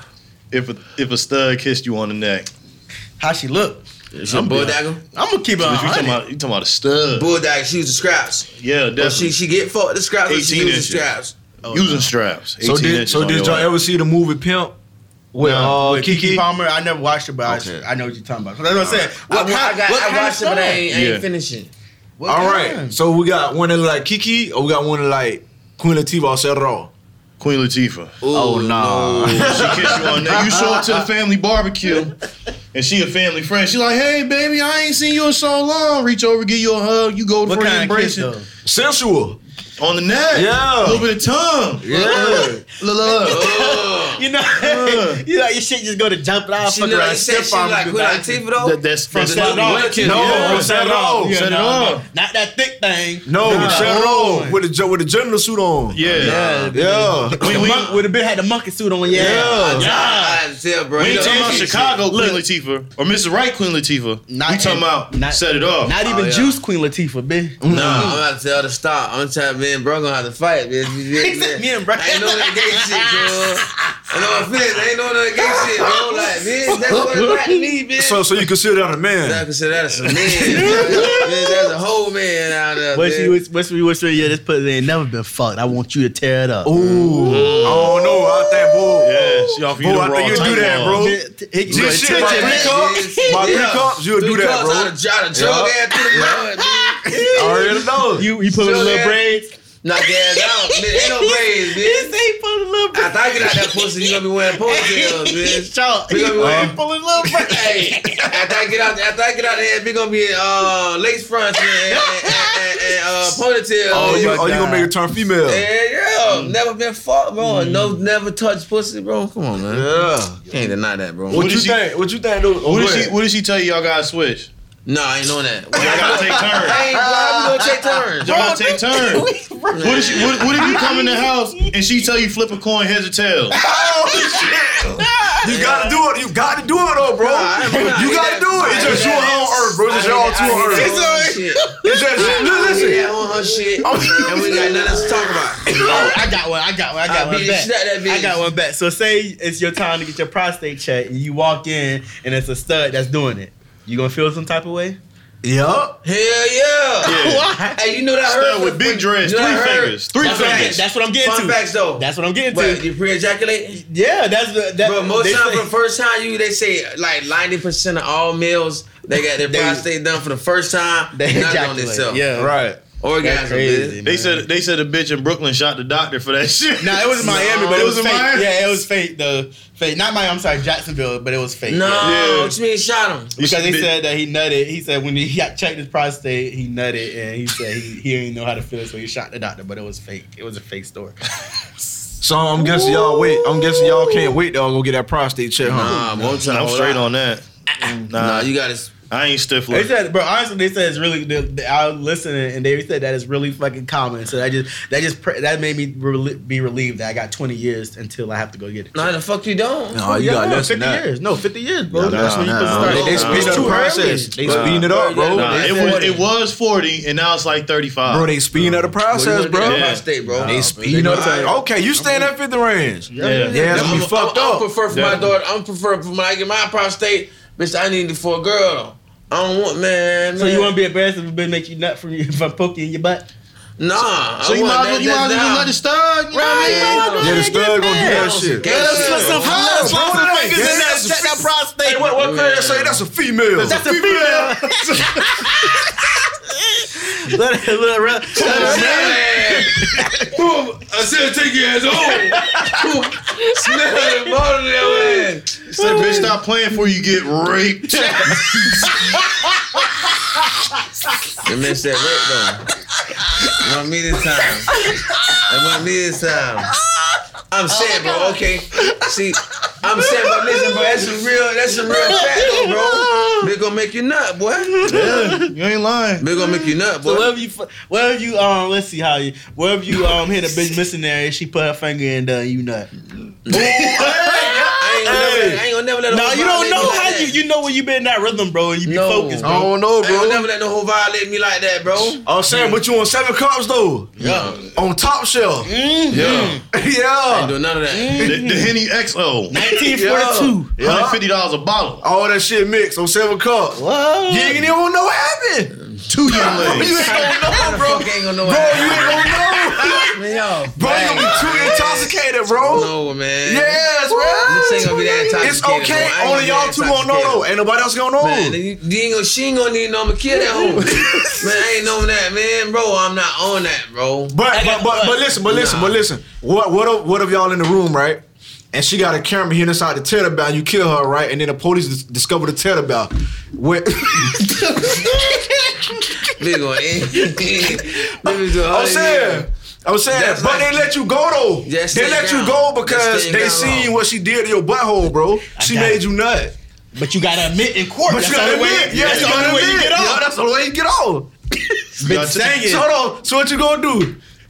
if a, if a stud kissed you on the neck? How she look? Some bulldagger. I'm gonna keep it But you talking on. about you talking about a stud? Bulldagger, she was the scraps. Yeah, Well, she definitely. she get fucked the scraps, but she 18 used the inches. scraps. Oh, Using straps. So 18 did inches so on did your y'all ass. ever see the movie Pimp? With, No. uh, With Kiki? Kiki? Palmer, I never watched it, but Okay. I, I know what you're talking about. So that's what I'm saying. I, What wa- I kind, got what I kind watched it, of but I ain't, I ain't Yeah. finishing. All right. So we got one that look like Kiki, or we got one that like Queen Latifah or Sarah Raw. Queen Latifah. Oh nah. she kissed you on the neck. You show up to the family barbecue, and she a family friend. She like, hey baby, I ain't seen you in so long. Reach over, give you a hug. You go What for the kind of embrace kiss though? Sensual. on the neck. Yeah. a little bit of tongue. Yeah. Little hug. Ugh. You know, you know, your shit just go to jump it off. She fuck look around, like she said step she on look it, like go Queen back. Latifah though. That- that's From that's the not Wild one Wild kiss. Kids. No, Yeah. Sarah Raw. Set it off. Not that thick thing. No, Nah. Sarah Raw with a jo- with a gentleman suit on. Yeah. Yeah. Yeah. We- The we- monk would have been had the monkey suit on. Yeah. Yeah. I had to tell, bro. We You ain't know, talking about she- Chicago Queen Latifah or Mrs. Right Queen Latifah. Not- we talking about not- set it off. Not even yeah. Juice Queen Latifah, bitch. No, I'm Mm-hmm. about to tell her to stop. I'm telling me and bro gonna have to fight, bitch. He said me and bro. I ain't know that gay shit, bro. I know I'm finished. I ain't know that gay shit, bro. Like, bitch, that's what it's like to me, bitch. So so you consider that a I man. consider that a man. bitch, that's a whole man out there. What she bitch. was, what she was saying, yeah, this pussy ain't never been fucked. I want you to tear it up. Ooh. I don't know. I think boy. Yeah, she offered you Boy, the I raw think you do tight that, one. bro. Yeah, t- he- This shit take right it. here. Three cups? By three Yeah. cups, you'll Three do that, cups, bro. I'd have jotted drug Yeah. ass through the mud, bitch. I already know. You you pulling Sure, little yeah. braids. Knock your ass out. bitch. Ain't no braids, This bitch. ain't pulling little braids. After I get out that pussy, you gonna be wearing ponytails, bitch. Y'all, We gonna be wearing pulling little braids. Hey, after I get out, after I get out of here, we gonna be in uh, lace fronts and, and, and, and, and uh, ponytails. oh, you, my oh, you Mm. gonna God. make it turn female? Yeah, yeah. Never been fucked, bro. Mm. No, never touched pussy, bro. Come on, man. Yeah. Can't deny that, bro. What, did you she- think? What you think? Though? What did she What did she tell you? Y'all gotta switch. Nah, I ain't doing that. Y'all gotta take turns. I ain't why we gonna take turns. Y'all gotta take turns. turns. What if, she, what, what if you come in the house and she tell you flip a coin heads or tails? Oh shit! You gotta do it. You gotta do it, though, bro. Nah, bro, I hate you gotta that. do it. It's just you and her on earth, bro. It's just y'all two I on hate earth. that on her shit. It's just I hate listen. Oh. that on her shit. And we got nothing else to talk about. Oh, I got one. I got one. I I got beat one the back. shit out of that bitch. I got one back. So say it's your time to get your prostate checked, and you walk in, and it's a stud that's doing it. You gonna feel some type of way? Yup. Hell yeah. Yeah. Why? Hey, you know that hurt Stand with big dreads, you know three that hurt? fingers, three That's what, I'm, fingers. that's what I'm getting Fun to. facts though. That's what I'm getting Wait, to. you pre-ejaculate? Yeah, that's the. That, Bro, most they times say- for the first time, you they say like ninety percent of all males they got their They- prostate done for the first time. they They not on ejaculate. themselves. Yeah, Right. That's orgasm. crazy. Crazy. They man. said they said a bitch in Brooklyn shot the doctor for that shit. Nah, it was in Miami, No, but it it was, was in fake. Miami? Yeah, it was fake. The fake, not Miami. I'm sorry, Jacksonville, but it was fake. No, Yeah. what you mean shot him? You because should they be- said that he nutted. He said when he got checked his prostate, he nutted, and he said he, he didn't know how to feel, so he shot the doctor. But it was fake. It was a fake story. So I'm guessing y'all wait. I'm guessing y'all can't wait. Y'all go get that prostate check, huh? Nah, I'm I'm straight on that. Nah, Nah, you got to. I ain't stiff They like said, bro. Honestly, they said it's really. They, they, I was listening, and they said that it's really fucking common. So that just that just pre- that made me rel- be relieved that I got 20 years until I have to go get it. Nah, the fuck you don't. No, you got no, less than 50 that. Oh, years. No, 50 years, bro. Nah, That's when you nah, supposed to nah. start. They, they It's speeding up too the early. process. They speeding it up, bro. Nah, They it said was it. it was forty and now it's like thirty five. Bro, they speeding up the process, Bro, bro. Yeah. prostate, bro. They speeding up. Okay, you staying at 50 range. yeah. Yeah, it's gonna I'm, be fucked I'm, I'm up. prefer for my Yeah. daughter. I'm prefer for when I get my prostate, bitch. I need it for a girl. I don't want man. So man. you want to be embarrassed if a bitch make you nut from you from poking your butt? Nah. So I you want might as well, you might as that- that well down. let it start. You know what I mean? Right, Why do yeah. Oh, Yeah, the that get stud gonna do that mad? shit. Gay shit. Let's slap some fingers in that- Check that prostate. Hey, what, what Yeah. Curtis say? That's a female. That's a female. Let her, let her run. Yeah. Boom. I said take your ass home. Smell the bottom of that ass. Say, bitch, stop playing before you get raped. You missed that rape though. It wasn't me this time. It wasn't me this time. I'm sad, bro. Okay. See, I'm sad, but listen, bro. That's some real. That's some real fact, though, bro. They gonna make you nut, boy. yeah, you ain't lying. They gonna make you nut, So boy. wherever you, fu- wherever you, um, let's see how you, wherever you, um, hit a bitch missing there, and she put her finger in there, you nut. I ain't gonna never let- I ain't gonna never let. No, nobody you don't make me know like how that. you, you know when you been in that rhythm, bro, and you be No. focused, I bro. don't I know, ain't gonna bro. never let no hoe violate me like that, bro. I'm saying, but you on seven cups though. Yeah. On top shelf. Yeah. I ain't yeah. doing none of that. The, the Henny XO. 1942. $150 a bottle. All that shit mixed on seven cups. Whoa. You ain't even gonna know what happened. Two young You ain't ladies. gonna know, bro. Bro, ain't gonna know Bro, what you ain't happened. gonna know. Man, y'all Bro, you gonna be too intoxicated, bro. No, man. Yes, bro. This ain't gonna be that intoxicated. It's okay. bro. I ain't gonna Only be y'all two gonna know intoxicated. though. Ain't nobody else gonna Man, know. you, you ain't gonna, she ain't gonna need no I'ma kill that hoe. man, I ain't knowing that, man, bro. I'm not on that, bro. But but, but but listen, but listen, but Nah. listen. What what if, what if y'all in the room, right? And she got a camera here inside the tether bell. You kill her, right? And then the police dis- discover the tether bell. What? Big one. I'm I'm saying. I'm saying, That's but like- they let you go though. Just they stay let you down. go Just because stay they down seen low. what she did to your butthole, bro. She got made it. you nut. But you gotta admit in court. But that's you gotta the only way- admit, yeah, that's you the only gotta way admit, you get yeah, off. that's the way you get off. Bitch, saying it. So hold on, so what you gonna do?